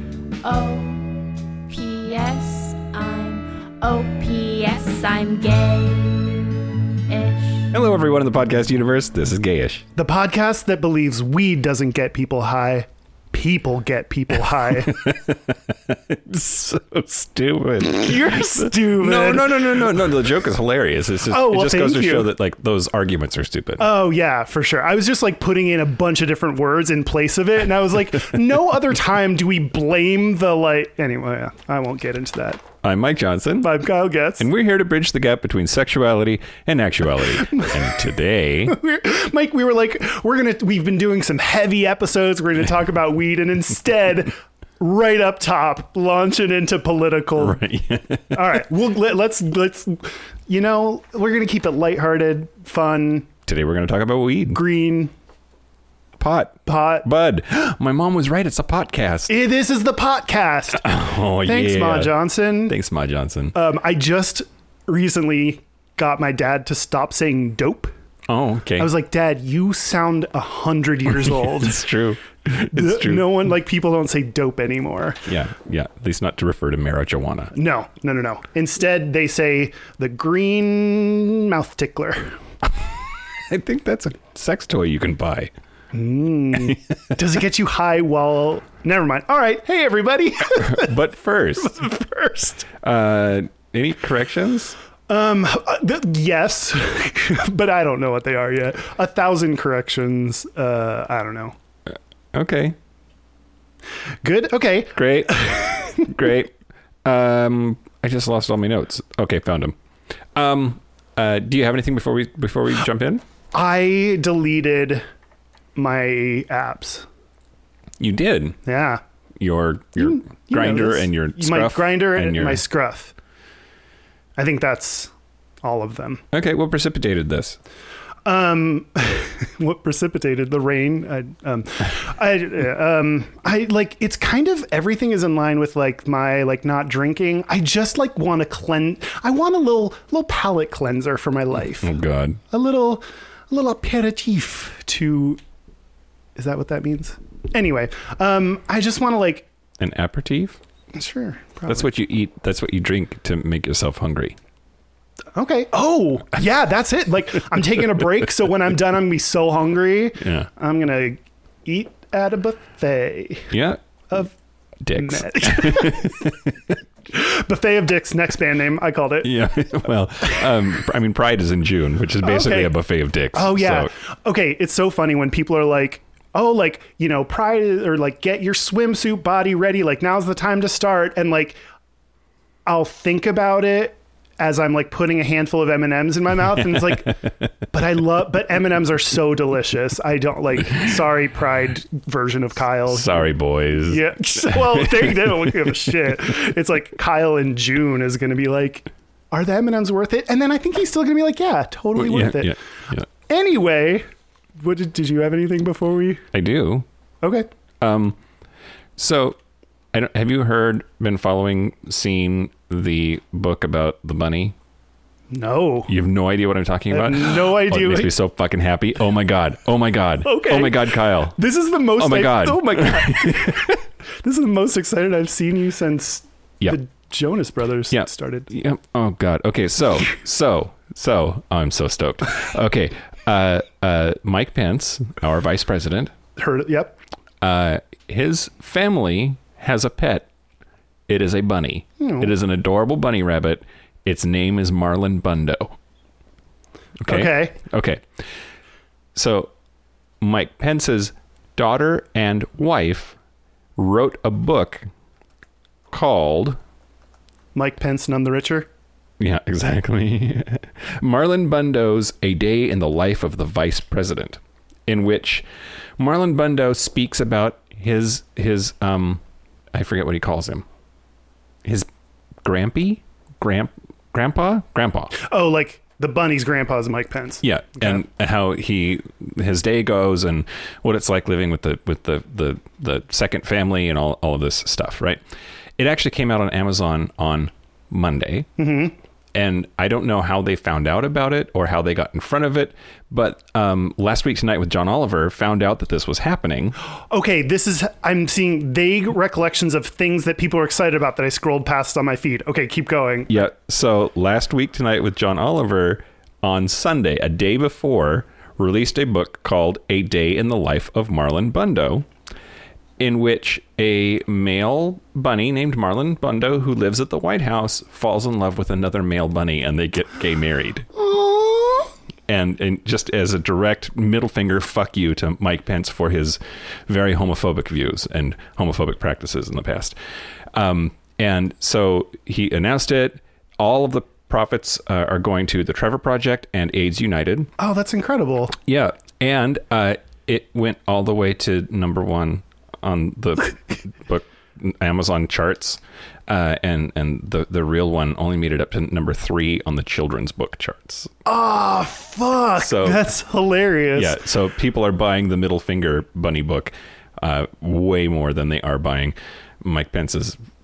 OPS, I'm OPS, I'm gay ish. Hello, everyone in the podcast universe. This is Gayish. The podcast that believes weed doesn't get people high, people get people high. So stupid. You're stupid. No, no, no, no, no, no. The joke is hilarious. It's just, Oh, well, it just goes to thank show you. that like those arguments are stupid. Oh yeah, for sure. I was just like putting in a bunch of different words in place of it, and I was like, no other time do we blame the like. Anyway, I won't get into that. I'm Mike Johnson, But Kyle Getz. and we're here to bridge the gap between sexuality and actuality. and today, We're, Mike, we were like, we're gonna. We've been doing some heavy episodes. We're gonna talk about weed, and instead. Right up top, launching into political. All right, we'll let, let's let's, you know, we're gonna keep it lighthearted, fun, today we're going to talk about weed, green pot, pot. bud. My mom was right. It's a podcast. Eh, this is the podcast. Oh Thanks, yeah. Ma Johnson. Thanks, Ma Johnson. Um, I just recently got my dad to stop saying dope. oh, okay. I was like, Dad, you sound a hundred years old. it's true. It's true. No one like people don't say dope anymore. Yeah, yeah. At least not to refer to marijuana. No, no, no, no. Instead, they say the green mouth tickler. I think that's a sex toy you can buy. Does it get you high? Well, never mind. All right. Hey, everybody. But first, First, uh, any corrections? uh, th- yes, but I don't know what they are yet. A thousand corrections. Uh, I don't know. Okay, Good. Okay. great, great. Um, I just lost all my notes. Okay, found them. Um, uh, do you have anything before we before we jump in? I deleted my apps. You did Yeah. your your You know grinder this. and your my Scruff grinder and and, your my scruff. I think that's all of them. okay. What precipitated this? Um, what precipitated the rain? I, um, I, uh, um, I like it's kind of everything is in line with like my like not drinking. I just like want to cleanse. I want a little little palate cleanser for my life. Oh God, A little a little aperitif to. Is that what that means? Anyway, um, I just want to like an aperitif. Sure. Probably. That's what you eat. That's what you drink to make yourself hungry. okay. Oh, yeah, that's it. Like I'm taking a break, so when I'm done, I'm gonna be so hungry. Yeah, I'm gonna eat at a buffet yeah. of Dicks. buffet of dicks. Next band name, I called it. Yeah. Well, um, I mean, Pride is in June, which is basically Okay. a buffet of dicks. Oh yeah. So, Okay, it's so funny when people are like. Oh, like, you know, pride or like get your swimsuit body ready. Like, now's the time to start. And like, I'll think about it as I'm like putting a handful of M&Ms in my mouth and it's like but I love but M&Ms are so delicious. I don't like sorry pride version of Kyle. sorry, boys. Yeah. Well, they, they don't give a shit. It's like Kyle in June is going to be like are the M&Ms worth it? And then I think he's still going to be like yeah, totally yeah, worth it. yeah, yeah. Anyway, what did, did you have anything before we I do. Okay. Um, so, I don't, have you heard, been following, seen the book about the bunny? No. You have no idea what I'm talking I about. have no Oh, idea. it makes me so fucking happy. Oh my god. Oh my god. Okay. Oh my god, Kyle. This is the most Oh my I- God. Oh my god. this is the most excited I've seen you since Yeah. the Jonas Brothers Yeah. started. Yep. Oh God. Okay. So so so I'm so stoked. Okay. Uh, uh, Mike Pence, our vice president, Heard yep. uh, his family has a pet. It is a bunny. It is an adorable bunny rabbit. Its name is Marlin Bundo. Okay. Okay. Okay. So Mike Pence's daughter and wife wrote a book called Mike Pence, none the richer. Yeah, exactly. Marlon Bundo's A Day in the Life of the Vice President, in which Marlon Bundo speaks about his his um I forget what he calls him. His grampy? Gramp grandpa? Grandpa. Oh, like the bunny's grandpa's Mike Pence. Yeah, and how he his day goes and what it's like living with the with the the, the second family and all, all of this stuff, right? It actually came out on Amazon on Monday. Mm-hmm. and I don't know how they found out about it or how they got in front of it, but um, last week tonight with John Oliver found out that this was happening. Okay, this is I'm seeing vague recollections of things that people are excited about that I scrolled past on my feed. Okay, keep going. Yeah. So last week tonight with John Oliver on Sunday, a day before, released a book called A Day in the Life of Marlon Bundo, in which a male bunny named Marlon Bundo, who lives at the White House, falls in love with another male bunny and they get gay married. And, and just as a direct middle finger fuck you to Mike Pence for his very homophobic views and homophobic practices in the past. Um, and so he announced it. All of the profits uh, are going to the Trevor Project and AIDS United. Oh, that's incredible. Yeah, and uh, it went all the way to number one on the book Amazon charts, uh, and and the the real one only made it up to number three on the children's book charts. Oh, fuck. So- that's hilarious. Yeah, so people are buying the middle finger bunny book uh, way more than they are buying Mike Pence's